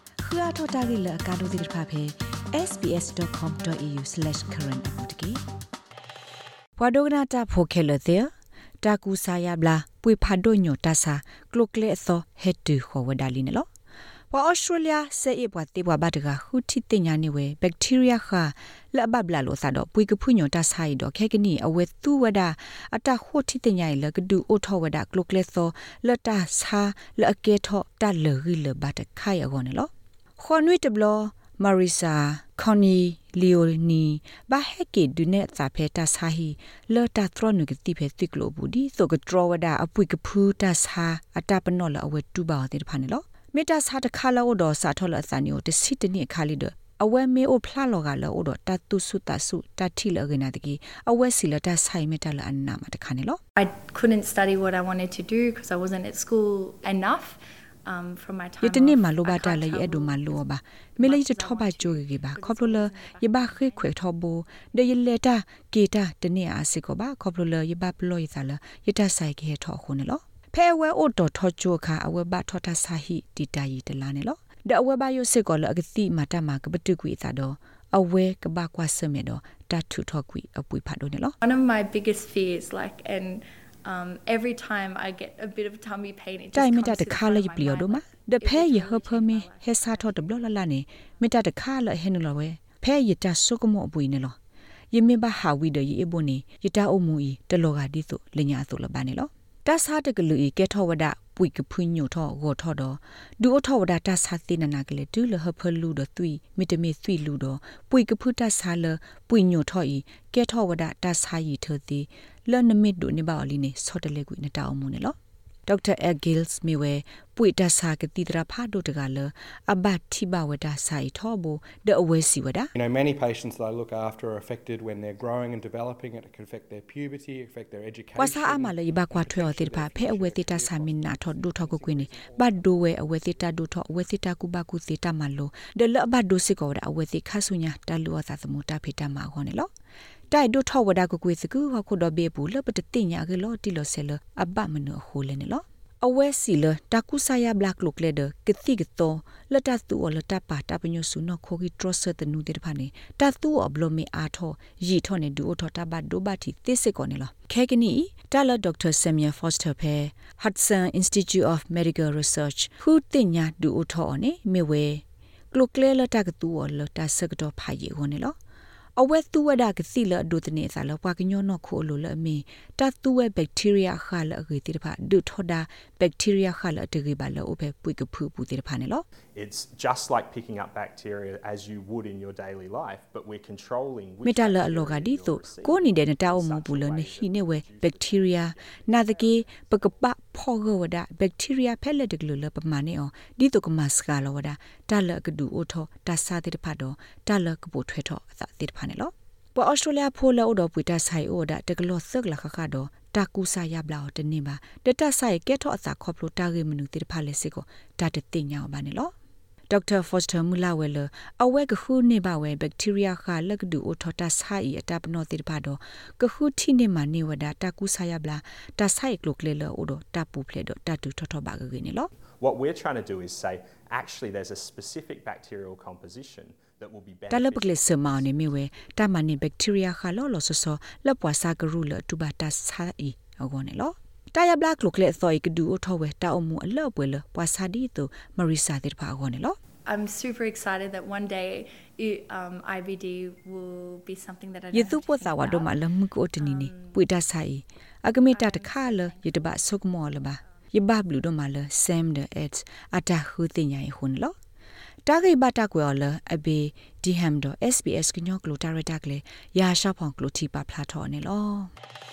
khua thota gi la ka do dir pha phe sbs.com.au/current apotki pwadogna ta phokhe the ta ku sa ya bla pui pha do nyo ta sa klokle so het tu kho wadali ne lo ပအော်စတြေးလျစေအပွားတေပွားဘတ်ကဟူတီတင်ညာနေဝဲဘက်တီးရီးယားခလဘဘလာလို့သာတော့ပွေကဖုညောတဆိုင်တော့ခဲကနီအဝဲသူဝဒအတဟူတီတင်ညာလကဒူအိုထောဝဒကလုကလက်သောလတဆာလအကေထောတလရီလဘတ်ခိုင်အကောနေလို့ခွန်ဝီတဘလမာရီစာခွန်နီလီယိုနီဘာဟက်ကေဒုနေစာဖေတာဆာဟီလော်တာထရနုကတိဖေတိကလိုဘူးဒီဆိုကဒရဝဒအပွေကဖူတာဆာအတပနောလအဝဲတူပါတဲ့ဖာနေလို့ မေတ္တာစာတခါလောတော့စာထောလအစနီကိုတစီတနိခါလီဒအဝဲမေအိုဖလာလောကလောတော့တတုစုတဆုတတိလကနာတကီအဝဲစီလတဆိုင်မေတ္တာလအနာမတခါနေလော I couldn't study what I wanted to do because I wasn't at school enough um from my time ယတနေ့မှာလိုပါတလည်းအဲ့ဒိုမှာလိုပါမေလေးတထောပါကြိုးကြီးပါခေါပလိုလယဘခေခွေထောဘူဒေယလက်တာကေတာတနေ့အားစစ်ကိုပါခေါပလိုလ ယဘပလို့ရစားလယတဆိုင်ကေထောခုန်လောဖဲဝဲအိုတော်ထောချိုခါအဝဲဘထောတာဆာဟီတီတာယီတလာနေလောဒအဝဲဘယိုစစ်ကောလအကတိမာတမကပတုကွေသာတော့အဝဲကဘကွာစမေတော့တထုထောကွေအပွေဖတ်တော့နေလော one of my biggest fears like and um every time i get a bit of tummy pain it just တိုင်မ comes တ to တ the ခါလေပလျော်တော့မှာဒဖဲရဟဖမေဟဲဆာထောတဘလလလနေမတတခါလဟဲနလောဝဲဖဲရတဆုကမောအပွေနေလောယမေဘဟာဝီဒယေအဘနေယတအုံမူဤတလောကဒီဆိုလညာဆိုလပါနေလော တဆာတကလူဤကဲထောဝဒပွိကဖွညိုထောဂောထောတော့ဒူအထောဝဒတဆာတိနနာကလေတူလဟဖလူဒသွီမီတမီသွီလူတော့ပွိကဖုတဆာလပွိညိုထောဤကဲထောဝဒတဆာယီထောတိလနမစ်ဒုနေပါအလီနေဆော့တလေကွနတောင်းမူနေလော ဒေါက်တာအဂီလ်စ်မီဝဲပွိတဆာကတိတရာဖာဒိုတကလအဘတ်တိဘဝဒဆိုင်ထောဘဒအဝဲစီဝဒ You know, many patients that I look after are affected when they're growing and developing. It can affect their puberty, affect their education. ကွာစာအမလည်းဘကွာထွေော်တိဖာဖဲအဝဲတိတာဆာမင်နာထောဒုထောကိုကွင်းနေဘတ်ဒိုဝဲအဝဲတိတာဒုထောအဝဲတိတာကူဘကူတိတာမလို့ဒလဘတ်ဒိုစစ်ကောအဝဲတိခါဆုညာတလူအသာသမူတာဖေတာမှာခေါနေလို့ တိုင်ဒုထောဝဒကိုကွေစကူဟခုတော့ဘေဘူးလပတတိညာကလောတိလောဆဲလအဘမနဟိုလဲနေလို့အဝဲစီလတကုဆာယဘလက်လုကလေဒကတိကတောလတတူအလတပါတပညဆုနခိုဂီထရဆတနုတေဖာနေတတူအဘလမေအာထောရီထောနေဒူအထောတဘဒိုဘတီသစ်စကောနေလားခဲကနီတာလဒေါက်တာဆမ်မီယာဖော့စတာဖဲ Hudson Institute of Medical Research ဟူတင်ညာဒူအထောနေမေဝဲကလုကလေလတကတူအလတဆကတော့ဖာရီဟောနေလား အဝဲသူဝဒကစီလဒုတနေစာလပွားကညောနခိုလိုလအမီတတူဝဲဘက်တီးရီးယားခါလအဂေတိတဖာဒုထောဒါဘက်တီးရီးယားခါလတဂေပါလအဖဲပွိကဖူပူတိတဖာနေလော It's just like picking up bacteria as you would in your daily life, but we're controlling မေတလအလောကဒီဆိုကိုနေတဲ့နတာအမဘူးလနဟိနေဝဲဘက်တီးရီးယားနာတကေပကပ ဖောဂဝဒဘက်တီးရီးယားဖဲလက်တကလလပမာနေအောင်ဒီတုကမစကလဝဒတလကဒူအိုထောတဆာတိတဖတ်တော့တလကပိုထွဲထောအသတိတဖတ်နေလောပေါ်အော်စတြေးလျဖိုလောတော့ပွေတဆိုင်အိုဒါတကလောဆက်ကလခခတော့တာကူစာရဘလာတနေပါတတဆိုင်ကဲထောအစာခေါပလိုတာဂေမနုတိတဖတ်လက်စစ်ကိုတတတင်ညာပါနေလော ဒေါက်တာဖော့စတာမူလာဝဲလအဝဲကခုနေပါဝဲဘက်တီးရီးယားခါလက်ကဒူအိုထော်တာဆိုင်အတပနောတိပါတော့ကခုတီနေမနေဝဒတာကူဆာယဘလာတာဆိုင်ကလုကလေလောအိုတော့တပူဖလေတော့တတူထော်ထော်ပါကကနေလော What we're trying to do is say, actually, there's a specific bacterial composition that will be တလပက beneficial. လေစမောင်နေမြဝဲတာမနေဘက်တီးရီးယားခါလောလောဆဆလပွားစာကရူလတူဘာတာဆိုင်အကောနေလော တာယဘလကလုကလေသောကဒူအိုထော်ဝဲတာအမှုအလော့ပွဲလပွားစာဒီတူမရီစာတိပါအကောနေလော i'm super excited that one day it, um IVD will be something that I don't ယေ have သူ to ပ think သာဝဒ about. မလမှုကိုတနီနေပွေတဆိုင်အကမေတာတခါလယတဘဆုကမောလပါယဘဘလူဒမလဆမ်ဒက်အတာခုတင်ညာဟွန်းလောတာဂိဘတာကွယ်လအဘေဒီဟမ်ဒ SBS ကညောကလိုတာရတာကလေရာရှောက်ဖောင်ကလို